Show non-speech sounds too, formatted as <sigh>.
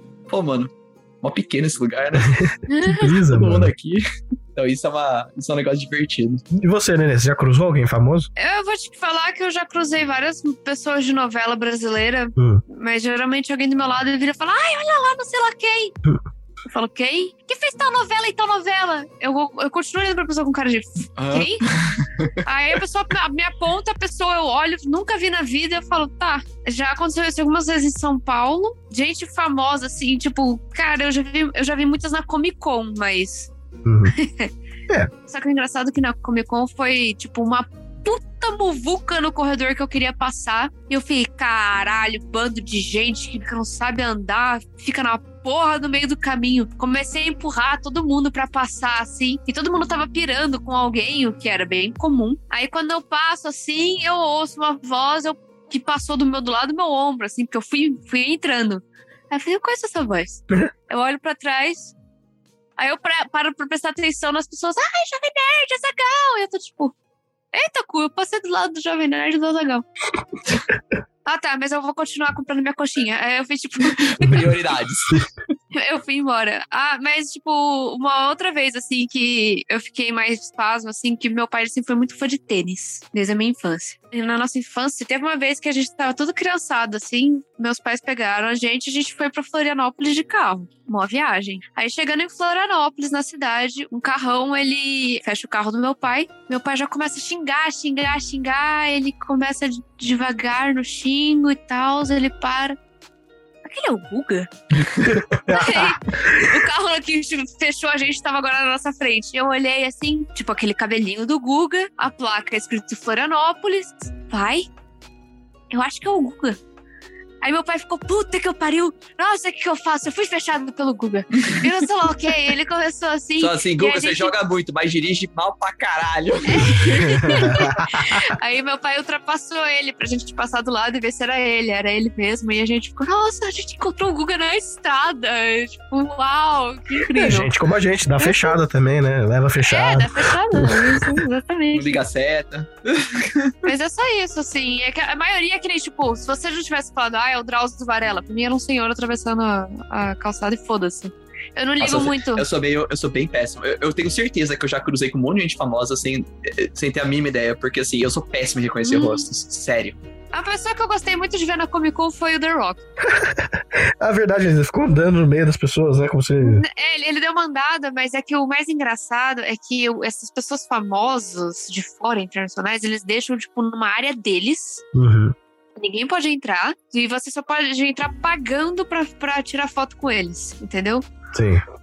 pô, mano, mó pequeno esse lugar, né? <laughs> Que brisa, Todo mundo mano. aqui. Então isso é, uma, isso é um negócio divertido. E você, Nenê, você já cruzou alguém famoso? Eu vou te falar que eu já cruzei várias pessoas de novela brasileira, Hum. mas geralmente alguém do meu lado vira e fala: Ai, olha lá, não sei lá quem. Hum. Eu falo, quem? Que fez tal novela e tal novela? Eu, eu continuo olhando pra pessoa com cara de quem? Aí a pessoa me aponta, a pessoa eu olho, nunca vi na vida, eu falo, tá. Já aconteceu isso algumas vezes em São Paulo. Gente famosa, assim, tipo, cara, eu já vi, eu já vi muitas na Comic Con, mas. Uhum. <laughs> Só que o engraçado é que na Comic Con foi, tipo, uma puta muvuca no corredor que eu queria passar. E eu fiquei, caralho, bando de gente que não sabe andar, fica na porra no meio do caminho. Comecei a empurrar todo mundo para passar, assim. E todo mundo tava pirando com alguém, o que era bem comum. Aí quando eu passo assim, eu ouço uma voz eu, que passou do meu do lado do meu ombro, assim, porque eu fui, fui entrando. Aí eu falei, eu conheço essa voz. <laughs> eu olho para trás. Aí eu pra, paro pra prestar atenção nas pessoas. Ai, Jovem Nerd, Azagal! E eu tô tipo, eita, cu, eu passei do lado do Jovem Nerd do Azagal. <laughs> Ah, tá, mas eu vou continuar comprando minha coxinha. Aí eu fiz, tipo. <laughs> <laughs> Prioridades. Eu fui embora. Ah, mas, tipo, uma outra vez, assim, que eu fiquei mais espasmo, assim, que meu pai sempre foi muito fã de tênis, desde a minha infância. E na nossa infância, teve uma vez que a gente tava tudo criançado, assim, meus pais pegaram a gente, a gente foi pra Florianópolis de carro. Uma viagem. Aí chegando em Florianópolis, na cidade, um carrão, ele fecha o carro do meu pai. Meu pai já começa a xingar, xingar, xingar. Ele começa devagar no xingo e tal. Ele para. Aquele é o Guga? <laughs> O carro que fechou a gente tava agora na nossa frente. Eu olhei assim, tipo aquele cabelinho do Guga, a placa escrito Florianópolis. Pai, eu acho que é o Guga. Aí meu pai ficou, puta que eu pariu. Nossa, o que, que eu faço? Eu fui fechado pelo Guga. Eu não sei lá o que. Ele começou assim. Só assim, Guga, você gente... joga muito, mas dirige mal pra caralho. É. <laughs> Aí meu pai ultrapassou ele pra gente passar do lado e ver se era ele. Era ele mesmo. E a gente ficou, nossa, a gente encontrou o Guga na estrada. Tipo, uau, que incrível. É, gente como a gente, dá fechada também, né? Leva fechada. É, dá fechada. Isso, <laughs> exatamente. Liga seta. Mas é só isso, assim. É que a maioria é que nem, tipo, se você não tivesse falado, ah, é o Drauzio do Varela. Pra mim era um senhor atravessando a, a calçada e foda-se. Eu não ligo Nossa, muito. Eu sou, bem, eu sou bem péssimo. Eu, eu, tenho certeza que eu já cruzei com um monte de gente famosa sem, sem ter a mínima ideia, porque assim, eu sou péssimo em reconhecer hum. rostos. Sério. A pessoa que eu gostei muito de ver na Comic Con foi o The Rock. <laughs> a verdade, ele ficou andando no meio das pessoas, né? Como se. É, ele, ele deu uma andada, mas é que o mais engraçado é que essas pessoas famosas de fora, internacionais, eles deixam, tipo, numa área deles. Uhum. Ninguém pode entrar e você só pode entrar pagando pra, pra tirar foto com eles, entendeu? Sim.